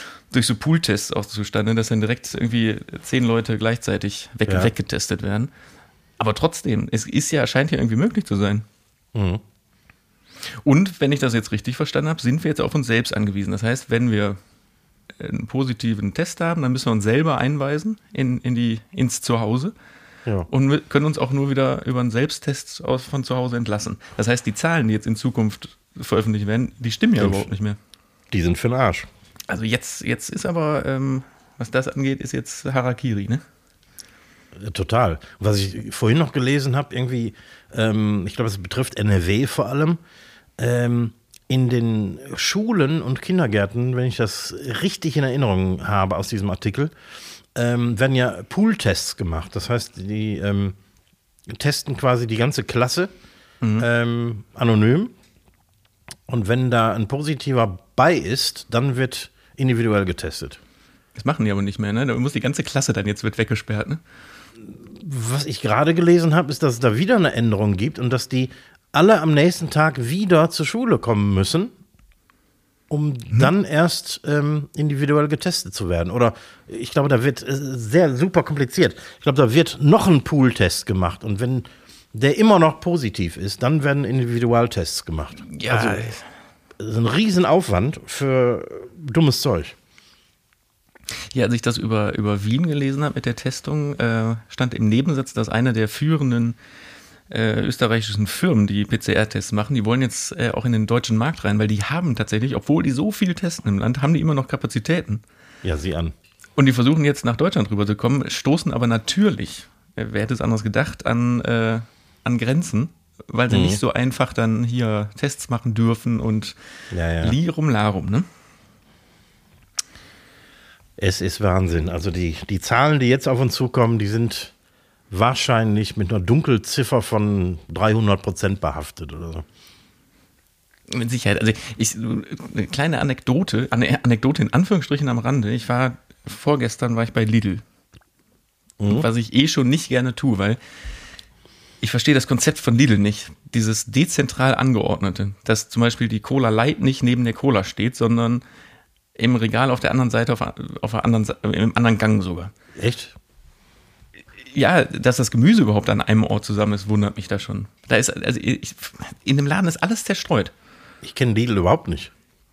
durch so Pool-Tests auch zustande, dass dann direkt irgendwie zehn Leute gleichzeitig weg, Ja. weggetestet werden. Aber trotzdem, es ist ja, scheint ja irgendwie möglich zu sein. Mhm. Und wenn ich das jetzt richtig verstanden habe, sind wir jetzt auf uns selbst angewiesen. Das heißt, wenn wir einen positiven Test haben, dann müssen wir uns selber einweisen in, in die, ins Zuhause Ja. und wir können uns auch nur wieder über einen Selbsttest aus, von zu Hause entlassen. Das heißt, die Zahlen, die jetzt in Zukunft veröffentlicht werden, die stimmen ja überhaupt nicht mehr. Die sind für den Arsch. Also jetzt, jetzt ist aber, ähm, was das angeht, ist jetzt Harakiri, ne? Äh, Total. Was ich vorhin noch gelesen habe, irgendwie, ähm, ich glaube, es betrifft NRW vor allem, ähm, in den Schulen und Kindergärten, wenn ich das richtig in Erinnerung habe aus diesem Artikel, ähm, werden ja Pool-Tests gemacht. Das heißt, die ähm, testen quasi die ganze Klasse ähm, anonym. Und wenn da ein positiver bei ist, dann wird individuell getestet. Das machen die aber nicht mehr, ne? Da muss die ganze Klasse dann jetzt wird weggesperrt, ne? Was ich gerade gelesen habe, ist, dass es da wieder eine Änderung gibt und dass die alle am nächsten Tag wieder zur Schule kommen müssen, um dann erst ähm, individuell getestet zu werden. Oder ich glaube, da wird äh, sehr super kompliziert. Ich glaube, da wird noch ein Pool-Test gemacht und wenn der immer noch positiv ist, dann werden Individualtests gemacht. Ja, Also, das ist ein Riesenaufwand für dummes Zeug. Ja, als ich das über, über Wien gelesen habe mit der Testung, äh, stand im Nebensatz, dass eine der führenden äh, österreichischen Firmen, die PCR-Tests machen, die wollen jetzt äh, auch in den deutschen Markt rein, weil die haben tatsächlich, obwohl die so viel testen im Land, haben die immer noch Kapazitäten. Ja, sieh an. Und die versuchen jetzt nach Deutschland rüberzukommen, stoßen aber natürlich, äh, wer hätte es anders gedacht, an, äh, an Grenzen, weil sie Mhm. nicht so einfach dann hier Tests machen dürfen und Ja, ja. Lirum Larum, ne? Es ist Wahnsinn. Also die, die Zahlen, die jetzt auf uns zukommen, die sind wahrscheinlich mit einer Dunkelziffer von 300 Prozent behaftet oder so. Mit Sicherheit. Also ich, eine kleine Anekdote, eine Anekdote in Anführungsstrichen am Rande. Ich war, vorgestern war ich bei Lidl. Was ich eh schon nicht gerne tue, weil ich verstehe das Konzept von Lidl nicht. Dieses dezentral angeordnete, dass zum Beispiel die Cola Light nicht neben der Cola steht, sondern im Regal auf der anderen Seite, auf, auf der anderen, im anderen Gang sogar. Echt? Ja, dass das Gemüse überhaupt an einem Ort zusammen ist, wundert mich da schon. Da ist, also ich, in dem Laden ist alles zerstreut. Ich kenne Lidl überhaupt nicht.